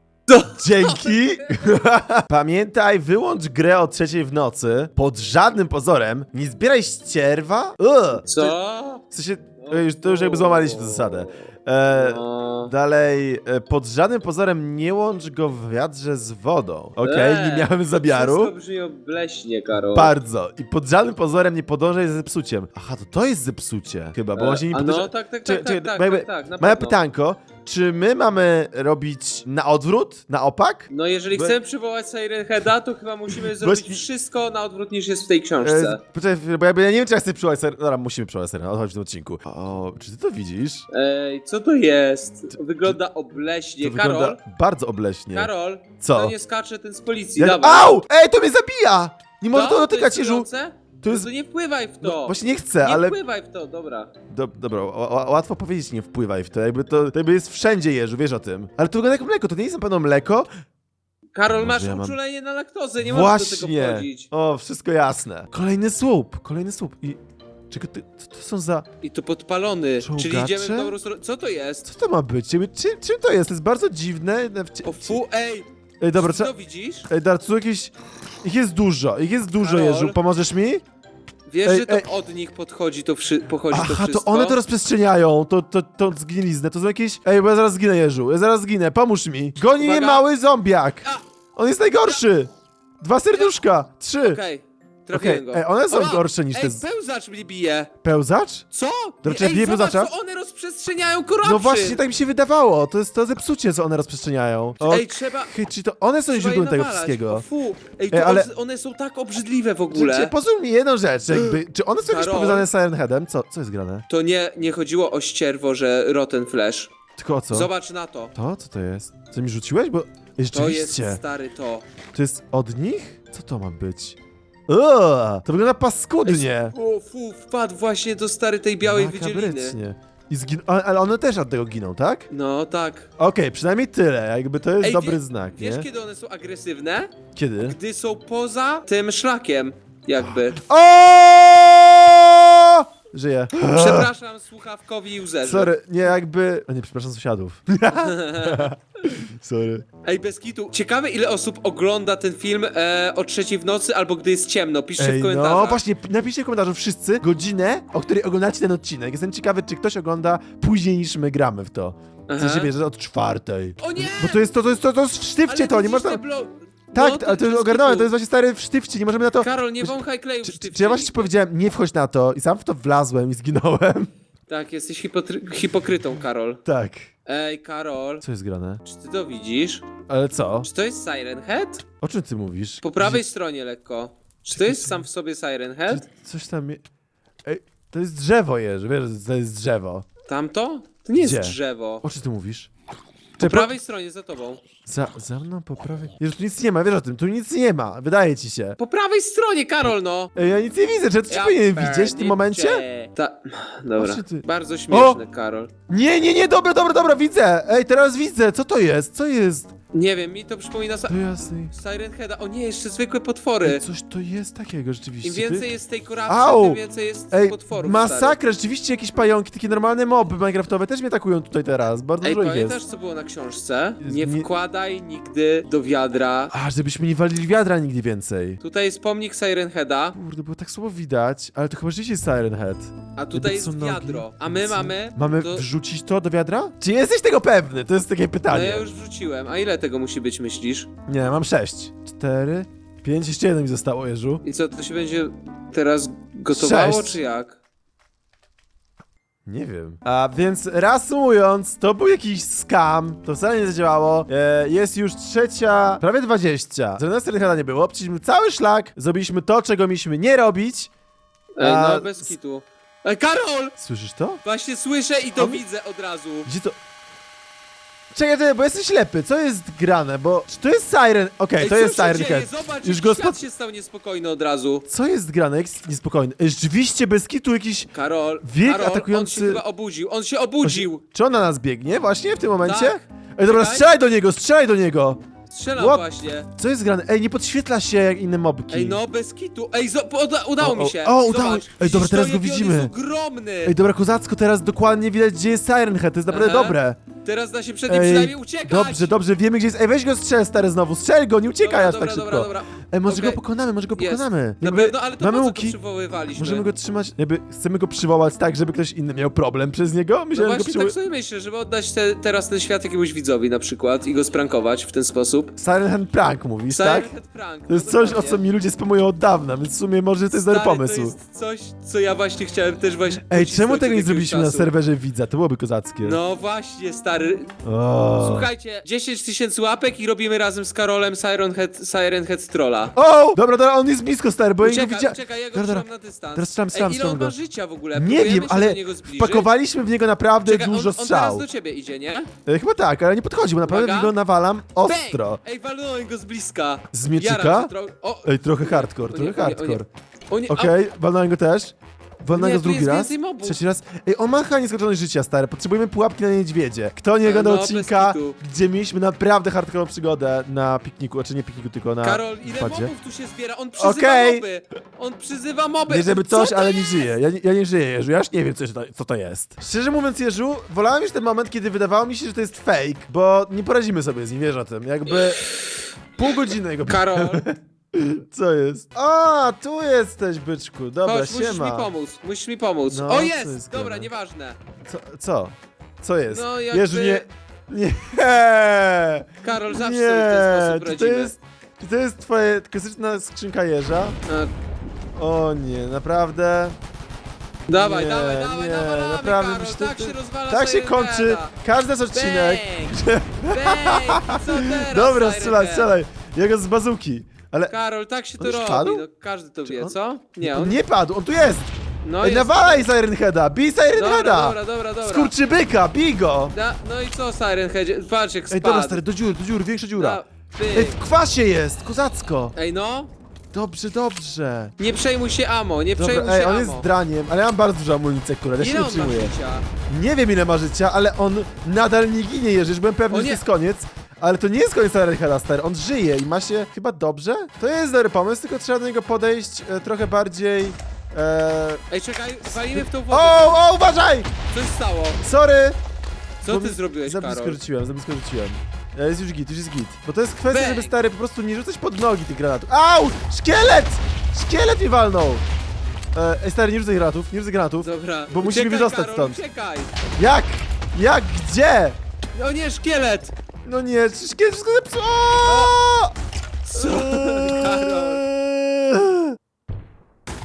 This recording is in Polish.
Dzięki. Pamiętaj, wyłącz grę o trzeciej w nocy. Pod żadnym pozorem nie zbieraj ścierwa. Ugh. co? W sensie, to już, to już jakby złamaliśmy tę zasadę. E, No. Dalej, e, pod żadnym pozorem nie łącz go w wiadrze z wodą. Okej, Eee, nie miałem To zamiaru. wszystko brzmi obleśnie, Karol. Bardzo. I pod żadnym pozorem nie podążaj za zepsuciem. Aha, to to jest zepsucie. Chyba, bo E, właśnie nie a podąża... no, tak, tak, tak, tak, tak, bo jakby- tak, tak, na pewno. pytanko, czy my mamy robić na odwrót, na opak? No jeżeli Bo- chcemy przywołać Siren Heada, to chyba musimy zrobić Właśnie- wszystko na odwrót niż jest w tej książce. E, poczekaj, bo jakby ja nie wiem, czy ja chcę przywołać ser... Dobra, musimy przywołać ser, o to chodzi w tym odcinku. O, czy ty to widzisz? Ej, co to jest? Wygląda obleśnie. To Karol, wygląda bardzo obleśnie. Karol, Co? to nie skacze ten z policji, Ja... dawaj. Au! Ej, to mnie zabija! Nie może to To dotykać, jest Jeżu! trujące? To jest... No nie wpływaj w to. No, właśnie nie chcę, nie ale... wpływaj w to, dobra. Do, dobra, ł- ł- łatwo powiedzieć, nie wpływaj w to, jakby to, to jakby jest wszędzie jeżu, wiesz o tym. Ale to wygląda jak mleko, to nie jest na pewno mleko. Karol, Może masz ja mam- uczulenie na laktozę, nie możesz do tego Właśnie. wchodzić. O, wszystko jasne. Kolejny słup, kolejny słup. I czego ty, co to są za... I to podpalony, czyli Czołgacze? idziemy w dobrą stronę. Co to jest? Co to ma być? Jakby, czym, czym to jest? To jest bardzo dziwne. O fu, ej! Ej, dobra, trzeba... to widzisz? Ej, tu jakieś... Ich jest dużo, ich jest dużo, Karol? Jeżu. Pomożesz mi? Wiesz, Ej, że to ej. od nich podchodzi to, wszy... pochodzi to Aha, wszystko? to one to rozprzestrzeniają, to, to, to zgniliznę, to są jakieś... Ej, bo ja zaraz zginę, Jeżu, ja zaraz zginę, pomóż mi. Goni mnie Uwaga. mały zombiak. A! On jest najgorszy. Dwa serduszka, trzy. Okej, trafiłem go. Ej, one są Oła! gorsze niż Ej, te z- pełzacz mnie bije! Pełzacz? Co? Dobra, ej, bije zobacz, pełzacza? co one rozprzestrzeniają korupcję! No właśnie, tak mi się wydawało. To jest to zepsucie, co one rozprzestrzeniają. O, Ej, trzeba... hej, czy to one są źródłem tego wszystkiego? Fu. Ej, to Ej, ale- one, one są tak obrzydliwe w ogóle. czy, pozwól mi jedną rzecz, jakby. Czy one są jakieś Karol? powiązane z Siren Headem? Co, co jest grane? To nie, nie chodziło o ścierwo, że Rotten Flash. Tylko o co? Zobacz na to. To? Co to jest? Co mi rzuciłeś? Bo. To jest Rzeczywiście. stary to. To jest od nich? Co to ma być? Uuu, to wygląda paskudnie. O, fu, wpadł właśnie do stary tej białej wydzieliny. Makabrycznie. I zgin... ale, ale one też od tego giną, tak? No tak. Okej, przynajmniej tyle. Jakby to jest Ej, dobry wie- znak, Wiesz nie? kiedy one są agresywne? Kiedy? Gdy są poza tym szlakiem, jakby. O! Żyje. Przepraszam słuchawkowi userze. Sorry, nie jakby... O nie, przepraszam sąsiadów. Sorry. Ej, bez kitu. Ciekawe ile osób ogląda ten film e, o trzeciej w nocy albo gdy jest ciemno. Piszcie Ej, w komentarzach. no właśnie, p- napiszcie w komentarzu wszyscy godzinę, o której oglądacie ten odcinek. Jestem ciekawy, czy ktoś ogląda później niż my gramy w to. W sensie, Aha. wiesz, że od czwartej. O nie! Bo to jest to, to jest to, to jest w sztywcie Ale to, nie widzisz można... te blo- Tak, no, ale to już ogarnąłem, to jest właśnie stary w sztywcie, nie możemy na to... Karol, nie wąchaj kleju Czy, sztywcie. czy ja właśnie ci powiedziałem, nie wchodź na to i sam w to wlazłem i zginąłem? Tak, jesteś hipotry- hipokrytą, Karol. Tak. Ej, Karol, Co jest grane? czy ty to widzisz? Ale co? Czy to jest Siren Head? O czym ty mówisz? Po prawej stronie lekko. Czy to jest sam w sobie Siren Head? Czy coś tam... Je... Ej, to jest drzewo, Jerzy, wiesz, to jest drzewo. Tamto? To nie jest Gdzie? drzewo. O czym ty mówisz? Po prawej stronie za tobą. Za, za mną po prawej... Jezu, tu nic nie ma, wiesz o tym, tu nic nie ma, wydaje ci się. Po prawej stronie, Karol, no! Ej, ja nic nie widzę, czy ty Ja powinien widzieć w tym momencie? Ta... Dobra, ty- bardzo śmieszne, Karol. Nie, nie, nie, dobra, dobra, dobra, widzę! Ej, teraz widzę, co to jest? Co jest? Nie wiem, mi to przypomina sa- To jasne. Siren Heada. O nie, jeszcze zwykłe Ej, potwory. coś to jest takiego rzeczywiście. Im ty- więcej jest tej Au! tym więcej jest Ej, potworów. stary. masakra, rzeczywiście jakieś pająki, takie normalne moby minecraftowe też mnie atakują tutaj teraz, bardzo Ej, dużo ich pamiętasz jest. co było na książce? Jest Nie nie- wkładaj nigdy do wiadra. A, żebyśmy nie walili wiadra nigdy więcej. Tutaj jest pomnik Siren Heada, Kurde, było tak słabo widać, ale to chyba rzeczywiście jest Siren Head. a tutaj jest nogi? wiadro. A my Co? mamy... Mamy do... wrzucić to do wiadra? Czy jesteś tego pewny? To jest takie No pytanie. ja już wrzuciłem. A ile tego musi być, myślisz? Nie, mam sześć. Cztery, pięć, jeszcze jeden mi zostało, Jeżu. I co, to się będzie teraz gotowało, Sześć. czy jak? Nie wiem. A więc reasumując, to był jakiś scam, to wcale nie zadziałało. E, jest już trzecia, prawie 20. Żadnego Siren nie było, przeszliśmy cały szlak, zrobiliśmy to, czego mieliśmy nie robić. Ej, A, no bez kitu. Ej, Karol! Słyszysz to? Właśnie słyszę i to On- widzę od razu. Gdzie to? Czekaj, czekaj, bo jesteś ślepy, co jest grane, bo... Czy to jest Siren? Okej, Ej, to co jest się Siren dzieje? Head. Zobacz, Już go świat spod- się stał niespokojny od razu. Co jest grane? Jak jest niespokojny? Ej, Rzeczywiście, bez kitu jakiś... Karol, Wiek Karol, on atakujący- się chyba obudził. On się obudził. Czy on na nas biegnie właśnie w tym momencie? Tak. Ej, dobra, Czekaj. strzelaj do niego, strzelaj do niego! Strzelam What? właśnie. Co jest grane? Ej, nie podświetla się jak inne mobki. Ej, no bez kitu. Ej, zo- uda, udało O, mi o, się. o, udało- Zobacz. Ej, dobra, Widzisz teraz to, go jaki on widzimy. jest ogromny. Ej, dobra, kozacko, teraz dokładnie widać, gdzie jest Siren Head, to jest naprawdę Aha. dobre. Teraz da się przed nim Ej, przynajmniej uciekać. dobrze, dobrze, wiemy gdzie jest. Ej, weź go strzel, stary, znowu, strzel go, nie uciekaj Dobra, aż dobra, tak dobra, szybko. dobra. Ej, może Okej. go pokonamy, może go Jest. pokonamy. Na Jakby- pewno, ale to mamy po co łuki, go przywoływaliśmy? możemy go trzymać, jakby chcemy go przywołać tak, żeby ktoś inny miał problem przez niego? No Myślałem, że go właśnie przywo... tak sobie myślę, żeby oddać te, teraz ten świat jakiemuś widzowi na przykład i go sprankować w ten sposób. Siren Head prank mówisz, tak? Head Prank. To jest no coś, o dokładnie. co mi ludzie spamują od dawna, więc w sumie może to jest dobry Stary, pomysł. To jest coś, co ja właśnie chciałem też właśnie... Ej, czemu od tego nie jakiegoś zrobiliśmy na czasu. serwerze widza? To byłoby kozackie. No właśnie, stary. O. Słuchajcie, 10 tysięcy łapek i robimy razem z Karolem Siren Head, Siren Head Trolla. O! Dobra, dobra, on jest blisko, stary, bo ja go Ucieka, widziałem. ucieka, ja go Dobra, trzymam dobra. na dystans. Teraz strzelam, strzelam, Ej, ile on strzelam ma go. życia w ogóle? Nie Próbujemy wiem, się ale do niego zbliżyć? wpakowaliśmy w niego naprawdę Czekaj, dużo on, on strzał. teraz do ciebie idzie, nie? E, Chyba tak, ale nie podchodzi, bo naprawdę Uwaga. go nawalam ostro. Bang! Ej, walnąłem go z bliska. Z mieczyka? Jaram się tro- O, Ej, trochę hardcore, O nie, trochę o nie, o nie. hardcore. o nie, Okej, walnąłem go też. Nie, go tu drugi jest raz. więcej mobów. Trzeci raz. Ej, on ma chyba nieskończoność życia, stary. Potrzebujemy pułapki na niedźwiedzie. Kto nie oglądał no, bez odcinka, kitu. gdzie mieliśmy naprawdę hardcore przygodę na pikniku, a czy nie pikniku, tylko na Karol, ile padzie. mobów tu się zbiera? On przyzywa Okej. moby. On przyzywa moby. Nie żeby Co coś, to ale nie żyje. Ja nie, ja nie żyję, Jeżu. Ja już nie wiem, co to, co to jest. Szczerze mówiąc, Jeżu, wolałem już ten moment, kiedy wydawało mi się, że to jest fake, bo nie poradzimy sobie z nim, wiesz o tym. Jakby pół godziny go... Karol, Co jest? A, tu jesteś, byczku. Dobra, chodź, musisz mi siema. pomóc. Musisz mi pomóc. No, o, co jest! jest Dobra, grane? nieważne. Co? Co, co jest? No, jakby- Jeżu, nie... Nie! Karol, zawsze nie! sobie w ten sposób Czy to jest... Czy to jest twoja klasyczna skrzynka jeża? A, O nie, naprawdę? Dawaj, nie, dawaj, dawaj, nie, dawaj, naprawdę Karol, myślę, tak się rozwala Tak się kończy każdy nasz odcinek. Bang! Bang! Co teraz, Dobra, strzelaj, strzelaj. Jego z bazuki. Ale Karol, tak się On to już robi, padł? no każdy to Czy wie, on- co? Nie, on on... nie padł, on tu jest. No Ej, jest... nawalaj Siren Heada, bij Siren Dobra, Heada. dobra, dobra, dobra. Skurczybyka, bij go. Da, no i co, Siren Headzie? Patrz jak Ej, spadł. dobra stary, do dziury, do dziury, większa dziura. Da, pyk. Ej, w kwasie jest, kozacko. Ej, no, Dobrze, dobrze. nie przejmuj się amo, nie Dobra, przejmuj ej, się on amo. jest draniem, ale ja mam bardzo dużo amunicji akurat, ja się Ile nie on ma przyjmuję. życia? Nie wiem ile ma życia, ale on nadal nie ginie, już byłem pewny, O że to nie. jest koniec. Ale to nie jest koniec Siren Heada, stary, on żyje i ma się chyba dobrze? To jest dobry pomysł, tylko trzeba do niego podejść e, trochę bardziej Eee... Ej, czekaj, walimy w tą wodę. O, o, uważaj! Coś stało. Sorry! Co ty zrobiłeś, Za blisko Karol? rzuciłem, za blisko rzuciłem. E, Jest już git, już jest git. Bo to jest kwestia, Bang! żeby stary po prostu nie rzucać pod nogi tych granatów. Au! Szkielet! Szkielet mi walnął! E, Ej, stary, nie rzucaj granatów, nie rzucaj granatów. Dobra. Bo musimy Uciekaj, wydostać Karol, stąd. Uciekaj! Jak? Jak? Gdzie? O nie, szkielet! No nie, szkielet wszystko zepsuł! O! Co? Eee! Karol.